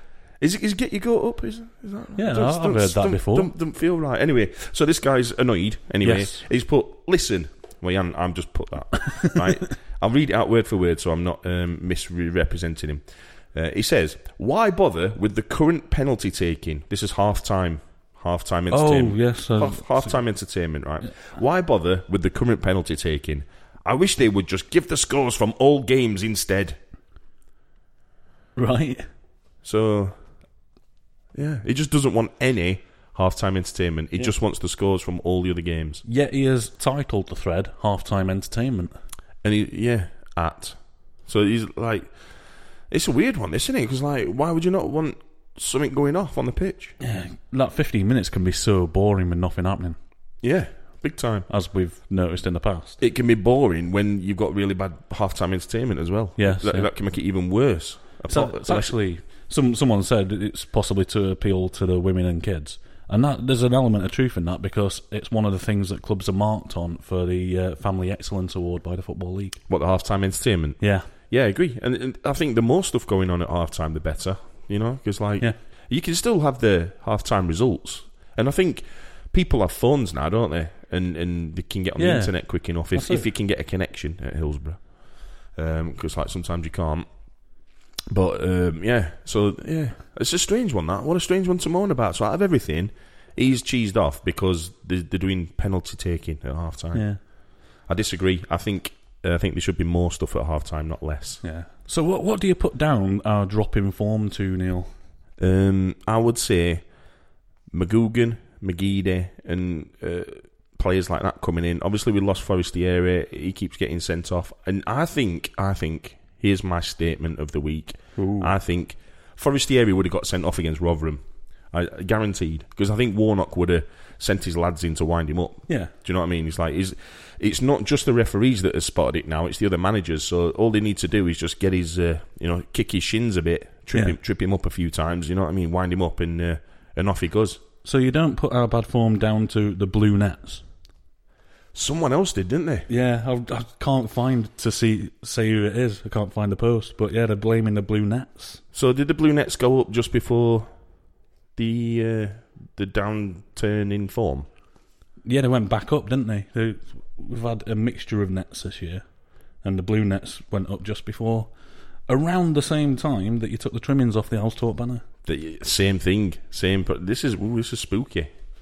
Is it, is get your goat up? Is, is that Yeah, don't- I've don't- heard that don't- before. Don't, don't feel right. Anyway, so this guy's annoyed. Anyway, Yes. he's put listen. Well, yeah, I'm- I'm just put that right. I'll read it out word for word, so I'm not um, misrepresenting him. Uh, he says, "Why bother with the current penalty taking? This is half time, half time Oh, entertainment. yes, um, half, half time entertainment, right? Why bother with the current penalty taking? I wish they would just give the scores from all games instead." Right. So, yeah, he just doesn't want any halftime entertainment. He just wants the scores from all the other games. Yet he has titled the thread Halftime Entertainment. And he, yeah, at. So he's like, it's a weird one, isn't it? Because like, why would you not want something going off on the pitch? That 15 minutes can be so boring with nothing happening, Yeah, big time. as we've noticed in the past. It can be boring when you've got really bad halftime entertainment as well. Yes, that, yeah. that can make it even worse. It's, a- it's actually, some someone said it's possibly to appeal to the women and kids, and that there's an element of truth in that because it's one of the things that clubs are marked on for the uh, Family Excellence Award by the Football League. what the halftime entertainment. Yeah, Yeah, I agree. And, and I think the more stuff going on at halftime, the better. You know, because like Yeah. you can still have the halftime results, and I think people have phones now, don't they? And and they can get on the Yeah. internet quick enough That's if it. if you can get a connection at Hillsborough, because like sometimes you can't. But um, yeah, so yeah, it's a strange one. That what a strange one to moan about. So out of everything, he's cheesed off because they're, they're doing penalty taking at halftime. yeah, I disagree. I think uh, I think there should be more stuff at halftime, not less. yeah. So what what do you put down our drop in form to Neil? Um, I would say McGugan, McGeady, and uh, players like that coming in. Obviously, we lost Forestieri. He keeps getting sent off, and I think, I think here's my statement of the week. I think Forestieri would have got sent off against Rotherham, I, guaranteed, because I think Warnock would have sent his lads in to wind him up. Yeah. Do you know what I mean? It's like is it's not just the referees that have spotted it now; it's the other managers. So all they need to do is just get his, uh, you know, kick his shins a bit, trip Yeah. him, trip him up a few times. You know what I mean? Wind him up, and uh, and off he goes. So you don't put our bad form down to the blue nets. Someone else did, didn't they? Yeah, I, I can't find to see say who it is. I can't find the post, but yeah, they're blaming the blue nets. So did the Blue Nets go up just before the uh, the downturn in form? Yeah, they went back up, didn't they? they? We've had a mixture of nets this year, and the blue nets went up just before, around the same time that you took the trimmings off the House Talk banner. The same thing, same. But this is ooh, this is spooky.